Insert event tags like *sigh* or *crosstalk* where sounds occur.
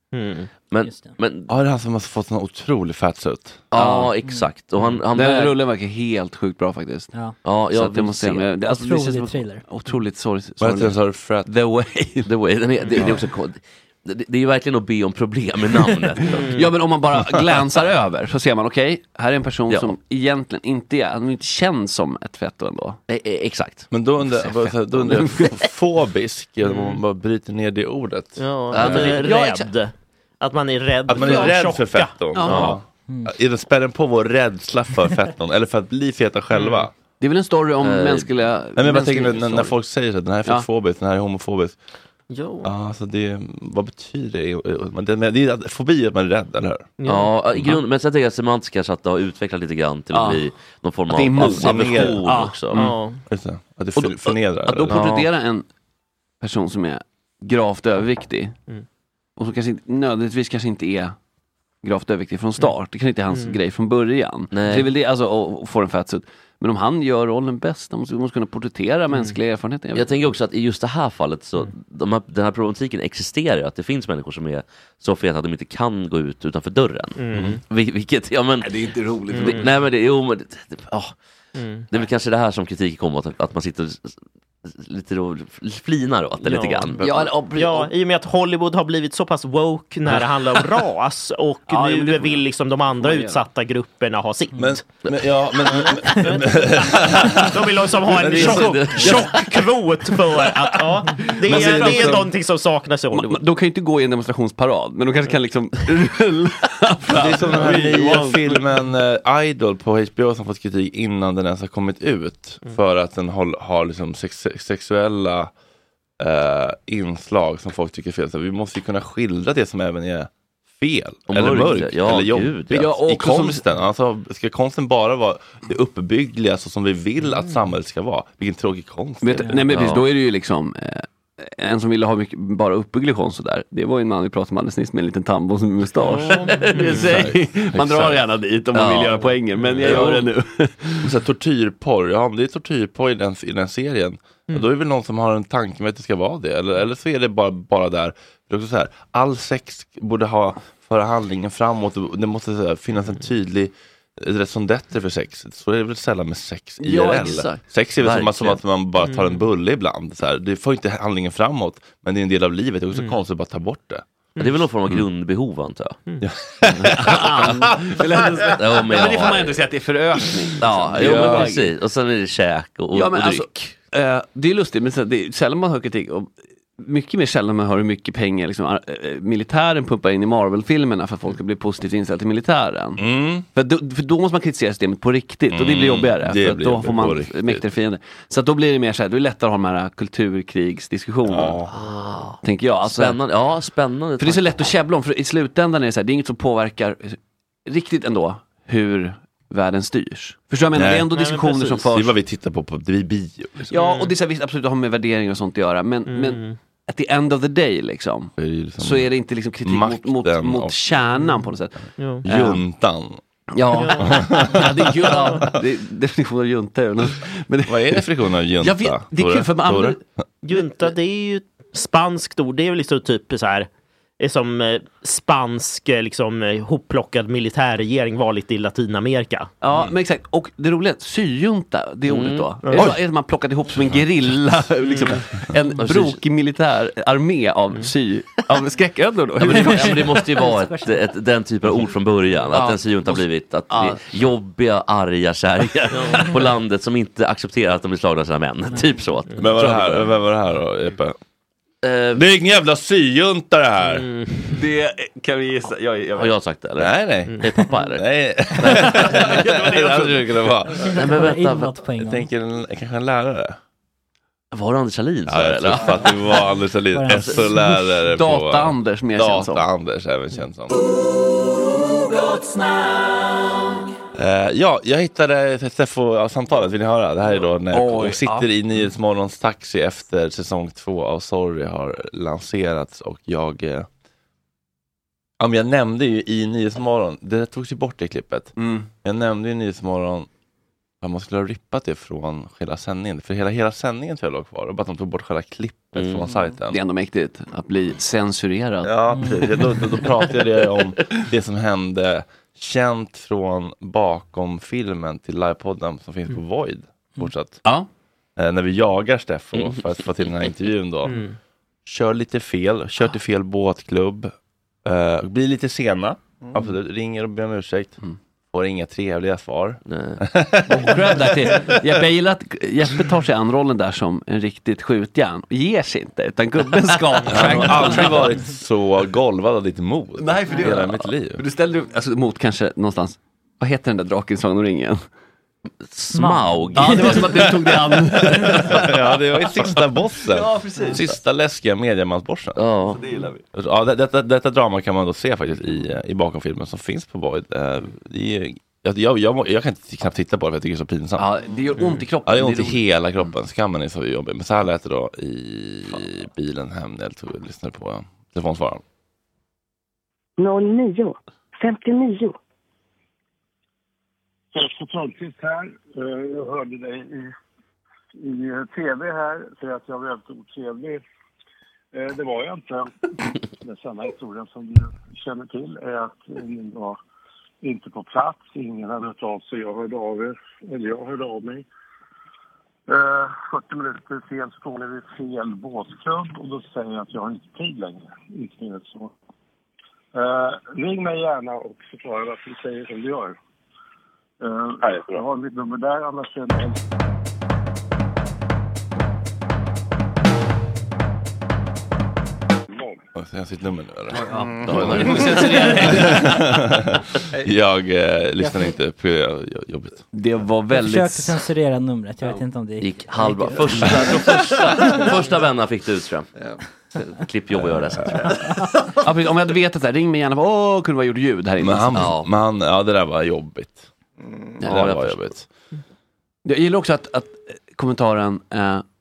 Mm. Men, Just det. men ja, det är han som har fått en otrolig fatsuit. ja, exakt. Och han, han Den här väg- rullen verkar helt sjukt bra faktiskt. Ja. Ja, så jag att jag vill måste säga, se. men jag- det, alltså, det känns Otrolig som thriller. otroligt sorgligt. Vad heter den sa du? Frat? *laughs* The Whale. The Whale, den är, det, det, är också, kod- det, det är ju verkligen att be om problem *laughs* med namnet. Ja men om man bara glänsar över så ser man okej, här är en person Ja. som egentligen inte är, han inte känns som ett fetto ändå. Eh, E- e- exakt. Men då undrar, vad- så här, då undrar jag, f- fobisk, eller om man bara bryter ner det ordet. Ja, Ja, att man men- är ja, rädd. Att man är rädd Att man är för rädd för tjocka. fetton. Ja. Mm. Spänner på vår rädsla för fetton, eller för att bli feta själva. Det är väl en story om Eh, mänskliga... Nej, men jag bara mänsklig tänker när, när sorg. folk säger att den här är Ja. fetfobisk, den här är homofobisk. Ja. Ja, alltså det, vad betyder det? Det, det är att- fobi är att man är rädd, eller hur? Ja, i grund, men sen tänker jag semantiskt kanske att det har utvecklats lite grann till att Ja. bli någon form av Att det är mot- aversion Ja. också. Ja. Just det. Att det Och då- för- förnedrar. Att då eller? porträttera en person som är gravt överviktig och som kanske inte, nödvändigtvis kanske inte är gravt överviktig från start. Det kan inte är hans grej från början. Nej. Så det är väl det, alltså, och, och få en fatsuit. Men om han gör rollen bäst, han måste, måste kunna porträttera mänskliga erfarenheter. Jag Mm. Jag vet- tänker också att i just det här fallet så, Mm. de här, den här problematiken existerar ju, att det finns människor som är så feta att de inte kan gå ut utanför dörren. Vil, vilket, ja men... det är inte roligt. Mm. Det, nej men det, jo men det, det, ja. det är väl kanske det här som kritiken kommer åt, att, att man sitter s- s- lite då, flinar åt det lite Ja. typ. grann. Ja, eller- och- Ja, i och med att Hollywood har blivit så pass woke när det handlar *laughs* om ras och Ja, nu men det- vill liksom de andra får man göra. utsatta grupperna ha sitt. Men, men, ja, *laughs* men, men, men, De vill liksom ha Men en det är så- tjock, det- tjock kvot för att ja, det Men så är är, det det är också- någonting som saknas i Ma- ma- Hollywood. De kan ju inte gå i en demonstrationsparad, men de kanske kan liksom rulla det är som den här We nya want- filmen eh, Idol på HBO som fått kritik innan den ens har kommit ut. För att den har, har liksom sex, sexuella eh, inslag som folk tycker är fel. Så vi måste ju kunna skildra det som även är fel. Och eller mörkt, mörkt, ja, eller gud, jobbigt. ja. Ja, och I också som- konsten. Alltså, ska konsten bara vara det uppbyggliga så som vi vill att samhället ska vara? Vilken tråkig konst. Vet, det är. nej men precis, Ja. då är det ju liksom eh, en som ville ha mycket, bara uppbygglig konst och där. Det var ju en man vi pratade om alldeles nyss med en liten tambo som mustasch. *laughs* Det säger- man drar Exakt. gärna dit om man Ja. vill göra poänger, men jag Ja. gör det *laughs* nu. Och Så här, tortyrporr, ja om det är tortyrporr i den, i den serien, Mm. ja, då är det väl någon som har en tanke med att det ska vara det. Eller, eller så är det bara, bara där. Det är också så här, all sex borde ha föra handlingen framåt, det måste så här, finnas Mm. en tydlig raison d'être för sex. Så är det väl sällan med sex IRL. Ja, exakt. Sex är väl som, att- som Verkligen. att man bara Mm. tar en bulle ibland. Så här. Det för inte handlingen framåt, men det är en del av livet. Det är också Mm. konstigt att bara ta bort det. Mm. Det är väl någon form av grundbehov antar jag. *laughs* Eller, Ja, men, men det får ja, man ändå säga att det är förökning. liksom. ja, jo, men precis. Och sen är det käk och, och, Ja, men och dryck. alltså, eh, det är lustigt, men så- det är sällan man hör kritik om mycket mer sällan man hör hur mycket pengar liksom, ar- eh, militären pumpar in i Marvel-filmerna för att folk ska bli positivt inställda till militären. Mm. För, då, för då måste man kritisera systemet på riktigt och det blir Mm, jobbigare. det för att blir då jobbigt får på man riktigt. mäktigare fiender. Så att då blir det mer så här, då är det lättare att ha de här eh, kulturkrigsdiskussionerna. Tänker jag. Alltså, Spännande, ja spännande. För det är så lätt att käbbla om, för i slutändan är det så här, det är inget som påverkar riktigt ändå hur världen styrs. Förstår du vad jag menar? Nej. Det är ändå Nej, men diskussioner som precis. Det är förs. vad vi tittar på på det är bio. Liksom. Ja, och det är så här, visst absolut det har med värderingar och sånt att göra, men, men at the end of the day liksom, Det är ju liksom så är det inte liksom kritik mot, mot, Makten mot och- kärnan på något sätt. Eh, Jo. Juntan. *laughs* Ja, det är ju ja, det är definitionen av junta. är ju något- Men det, Vad är definitionen av junta? jag vet, det är Tore? kul för man Tore? använder, Junta, det är ju ett spanskt ord. Det är väl liksom typ så här är som eh, spansk eh, liksom eh, hopplockad militärregering vanligt i Latinamerika. Mm. Ja, men exakt. Och det roliga, är att syjunta, det ordet då. Är det, så, är det att man plockat ihop som en gerilla, *laughs* liksom, en brokig militärarmé av sy, av skräcködlor då? Ja, men det, ja, men det *laughs* måste ju vara ett, ett, den typen av ord från början, att Ja. den syjunta har blivit att Ja. det är jobbiga, arga kärringar på landet som inte accepterar att de blir slagna av sina män. Typ så. Mm. Men vad var det här, vem var det här då, Jeppe? Eh, Mm. Det är ingen jävla syjunta det här! det kan vi gissa. Jag, jag, har jag sagt det eller? Nej, nej. Det är pappa eller? *laughs* Nej, *laughs* det hade du kunnat vara. Nej men vänta, va- Inåt på en Jag gång. tänker en, kanske en lärare. var det Anders Ahlin som sa Ja, det jag tror eller? att det var Anders Var Sahlin, det SO-lärare på... Data-Anders mer känns som. Data-Anders även känd som. Eh, ja, jag hittade Steffo-samtalet, vill ni höra? Det här är då när Oj, jag sitter i Nyhetsmorgons taxi efter säsong två av Sorry har lanserats och jag... Eh, ja, men jag nämnde ju i Nyhetsmorgon, det togs ju bort det klippet, Mm. jag nämnde ju Nyhetsmorgon att man skulle ha rippat det från hela sändningen. För hela, hela sändningen tror jag låg kvar. Och bara att de tog bort själva klippet från sajten. Mm. Det är ändå mäktigt att bli censurerad. Ja, precis. Då, då, då pratade jag om det som hände känt från bakom filmen till livepodden som finns på Void fortsatt. Ja. Eh, när vi jagar Steffo för att få till den här intervjun då. Kör lite fel, kör till fel båtklubb. Eh, blir lite sena, Mm. absolut. Ringer och ber om ursäkt. Får inga trevliga svar. *laughs* Nej. Cred där till. Jeppe, jag gillar att Jeppe tar sig an rollen där som en riktigt skjutjärn och ger sig inte, utan gubben ska. Jag har aldrig varit så golvad av ditt mod. Nej, för det- Hela mitt liv. Du ställer dig alltså, mot kanske någonstans, vad heter den där draken i Sagan om ringen? Smaug. Ja, det var som att du tog dig Mm. an. *laughs* ja, det var ju sista bossen. precis. Sista läskiga mediamansborsten. Ja. Ja, det- detta, detta drama kan man då se faktiskt i, eh, i bakomfilmen som finns på Void. Eh, det är- Jag, jag, jag, jag kan inte knappt titta på det för jag tycker det är så pinsamt. Ja. Ja, det gör ont i kroppen. det är ont i roligt. Mm. hela kroppen, skammen är så jobbig. Men så här lät det då i bilen hem när jag tog, lyssnade på telefonsvararen. 09 59. Jesper Törnqvist här. Eh, Jag hörde dig i, i tv här säga att jag var väldigt otrevlig. Eh, Det var jag inte. Den sanna historien som du känner till är att eh, ni var inte på plats. Ingen hade hört av sig. Jag hörde av er, eller jag hörde av mig. Eh, 40 minuter sen står ni vid fel båtklubb och då säger jag att jag har inte tid längre. Inte mer än så. Eh, ring mig gärna och förklara varför du säger som du gör. Uh, jag har mitt nummer där, annars är det... Och sen sitt nummer nu eller? Du får censurera dig. *laughs* *laughs* Jag eh, lyssnade inte, för jag- jag- jobbigt. Det var Jag väldigt... försökte censurera numret, jag vet inte om det gick. Gick halva, första, de första, första vändan fick du ut tror jag. Klippjobb att göra det sen tror jag. *laughs* Ja, precis. Om jag hade vetat det, här, ring mig gärna. Åh, kunde vara gjort ljud här inne. Men han, ja. Mm. men han, ja det där var jobbigt. Det ja, där jag var förstår. jobbigt. Jag gillar också att, att eh, kommentaren, eh,